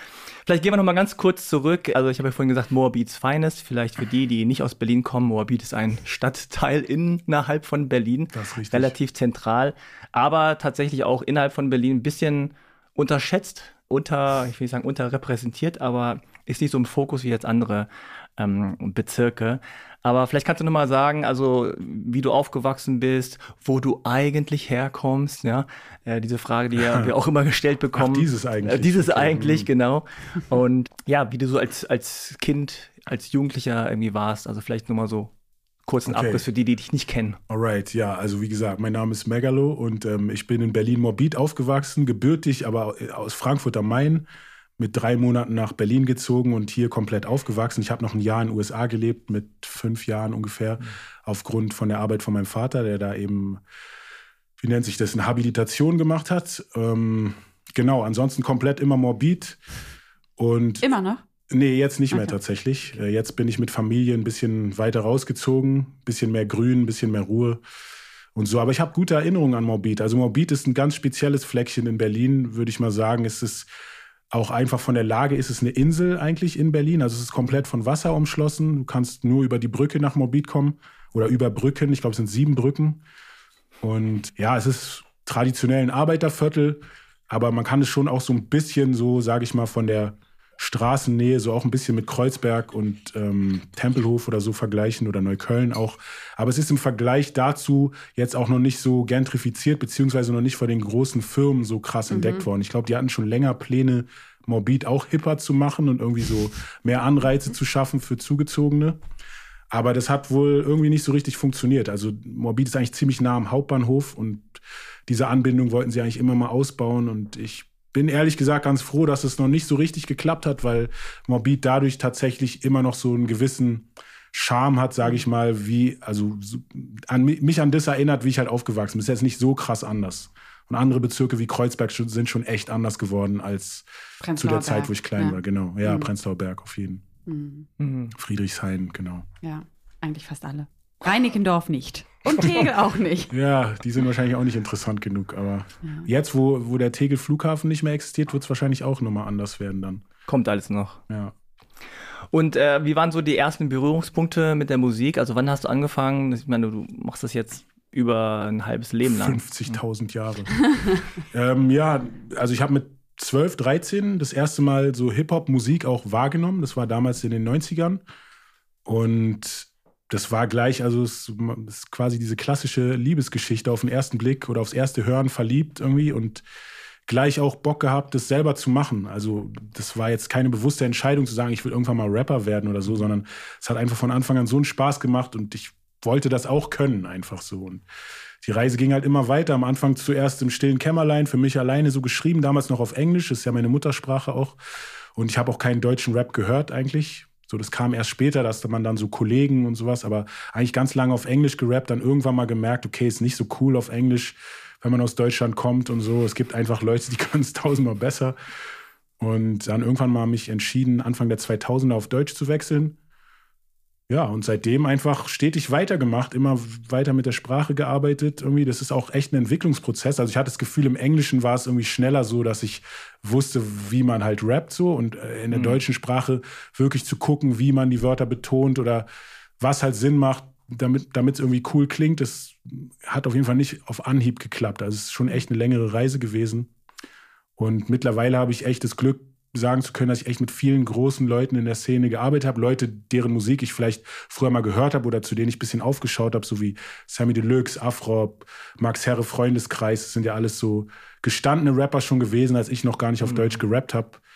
Vielleicht gehen wir noch mal ganz kurz zurück. Also ich habe ja vorhin gesagt, Moabits Finest. Vielleicht für die, die nicht aus Berlin kommen. Moabit ist ein Stadtteil innerhalb von Berlin. Das ist richtig. Relativ zentral. Aber tatsächlich auch innerhalb von Berlin ein bisschen unterschätzt, unter, ich will nicht sagen unterrepräsentiert, aber ist nicht so im Fokus wie jetzt andere ähm, Bezirke. Aber vielleicht kannst du noch mal sagen, also wie du aufgewachsen bist, wo du eigentlich herkommst, ja, äh, diese Frage, die ja wir auch immer gestellt bekommen. dieses eigentlich. Äh, dieses Okay, eigentlich, mhm. genau. Und ja, wie du so als als Kind, als Jugendlicher irgendwie warst. Also vielleicht noch mal so kurzen Okay. Abriss für die, die dich nicht kennen. Alright, ja, also wie gesagt, mein Name ist Megalo und ähm, ich bin in Berlin-Morbid aufgewachsen, gebürtig, aber aus Frankfurt am Main, mit drei Monaten nach Berlin gezogen und hier komplett aufgewachsen. Ich habe noch ein Jahr in den USA gelebt, mit fünf Jahren ungefähr, aufgrund von der Arbeit von meinem Vater, der da eben, wie nennt sich das, eine Habilitation gemacht hat. Ähm, genau, ansonsten komplett immer Morbid. Und Immer noch? Nee, jetzt nicht mehr Okay. tatsächlich. Äh, Jetzt bin ich mit Familie ein bisschen weiter rausgezogen, bisschen mehr Grün, bisschen mehr Ruhe und so. Aber ich habe gute Erinnerungen an Morbid. Also Morbid ist ein ganz spezielles Fleckchen in Berlin, würde ich mal sagen. Es ist auch einfach von der Lage ist es eine Insel eigentlich in Berlin. Also es ist komplett von Wasser umschlossen. Du kannst nur über die Brücke nach Morbid kommen oder über Brücken. Ich glaube, es sind sieben Brücken. Und ja, es ist traditionell ein Arbeiterviertel, aber man kann es schon auch so ein bisschen so, sage ich mal, von der Straßennähe, so auch ein bisschen mit Kreuzberg und ähm, Tempelhof oder so vergleichen oder Neukölln auch. Aber es ist im Vergleich dazu jetzt auch noch nicht so gentrifiziert, beziehungsweise noch nicht von den großen Firmen so krass entdeckt worden. Ich glaube, die hatten schon länger Pläne, Morbid auch hipper zu machen und irgendwie so mehr Anreize zu schaffen für Zugezogene. Aber das hat wohl irgendwie nicht so richtig funktioniert. Also Morbid ist eigentlich ziemlich nah am Hauptbahnhof und diese Anbindung wollten sie eigentlich immer mal ausbauen. Und ich bin ehrlich gesagt ganz froh, dass es noch nicht so richtig geklappt hat, weil Morbid dadurch tatsächlich immer noch so einen gewissen Charme hat, sage ich mal, wie, also so, an mi- mich an das erinnert, wie ich halt aufgewachsen bin. Ist jetzt nicht so krass anders. Und andere Bezirke wie Kreuzberg schon- sind schon echt anders geworden als zu der Zeit, wo ich klein ja. war. Genau. Ja, Mhm. Prenzlauer Berg auf jeden. Mhm. Mhm. Friedrichshain, genau. Ja, eigentlich fast alle. Reinickendorf nicht. Und Tegel auch nicht. Ja, die sind wahrscheinlich auch nicht interessant genug, aber jetzt, wo, wo der Tegel Flughafen nicht mehr existiert, wird es wahrscheinlich auch nochmal anders werden dann. Kommt alles noch. Ja. Und äh, wie waren so die ersten Berührungspunkte mit der Musik? Also wann hast du angefangen? Ich meine, du machst das jetzt über ein halbes Leben lang. 50.000 Jahre. ähm, ja, also ich habe mit 12, 13 das erste Mal so Hip-Hop-Musik auch wahrgenommen. Das war damals in den 90ern. Und das war gleich, also es ist quasi diese klassische Liebesgeschichte auf den ersten Blick oder aufs erste Hören verliebt irgendwie und gleich auch Bock gehabt, das selber zu machen. Also das war jetzt keine bewusste Entscheidung zu sagen, ich will irgendwann mal Rapper werden oder so, sondern es hat einfach von Anfang an so einen Spaß gemacht und ich wollte das auch können, einfach so. Und die Reise ging halt immer weiter. Am Anfang zuerst im stillen Kämmerlein, für mich alleine so geschrieben, damals noch auf Englisch, ist ja meine Muttersprache auch. Und ich habe auch keinen deutschen Rap gehört eigentlich. So, das kam erst später, dass man dann so Kollegen und sowas, aber eigentlich ganz lange auf Englisch gerappt, dann irgendwann mal gemerkt, okay, ist nicht so cool auf Englisch, wenn man aus Deutschland kommt und so. Es gibt einfach Leute, die können es tausendmal besser. Und dann irgendwann mal mich entschieden, Anfang der 2000er auf Deutsch zu wechseln. Ja, und seitdem einfach stetig weitergemacht, immer weiter mit der Sprache gearbeitet. Irgendwie, das ist auch echt ein Entwicklungsprozess. Also ich hatte das Gefühl, im Englischen war es irgendwie schneller so, dass ich wusste, wie man halt rappt so und äh, in der mhm. deutschen Sprache wirklich zu gucken, wie man die Wörter betont oder was halt Sinn macht, damit es irgendwie cool klingt. Das hat auf jeden Fall nicht auf Anhieb geklappt. Also es ist schon echt eine längere Reise gewesen. Und mittlerweile habe ich echt das Glück, sagen zu können, dass ich echt mit vielen großen Leuten in der Szene gearbeitet habe. Leute, deren Musik ich vielleicht früher mal gehört habe oder zu denen ich ein bisschen aufgeschaut habe, so wie Sammy Deluxe, Afro, Max Herre Freundeskreis. Das sind ja alles so gestandene Rapper schon gewesen, als ich noch gar nicht auf mhm. Deutsch gerappt habe.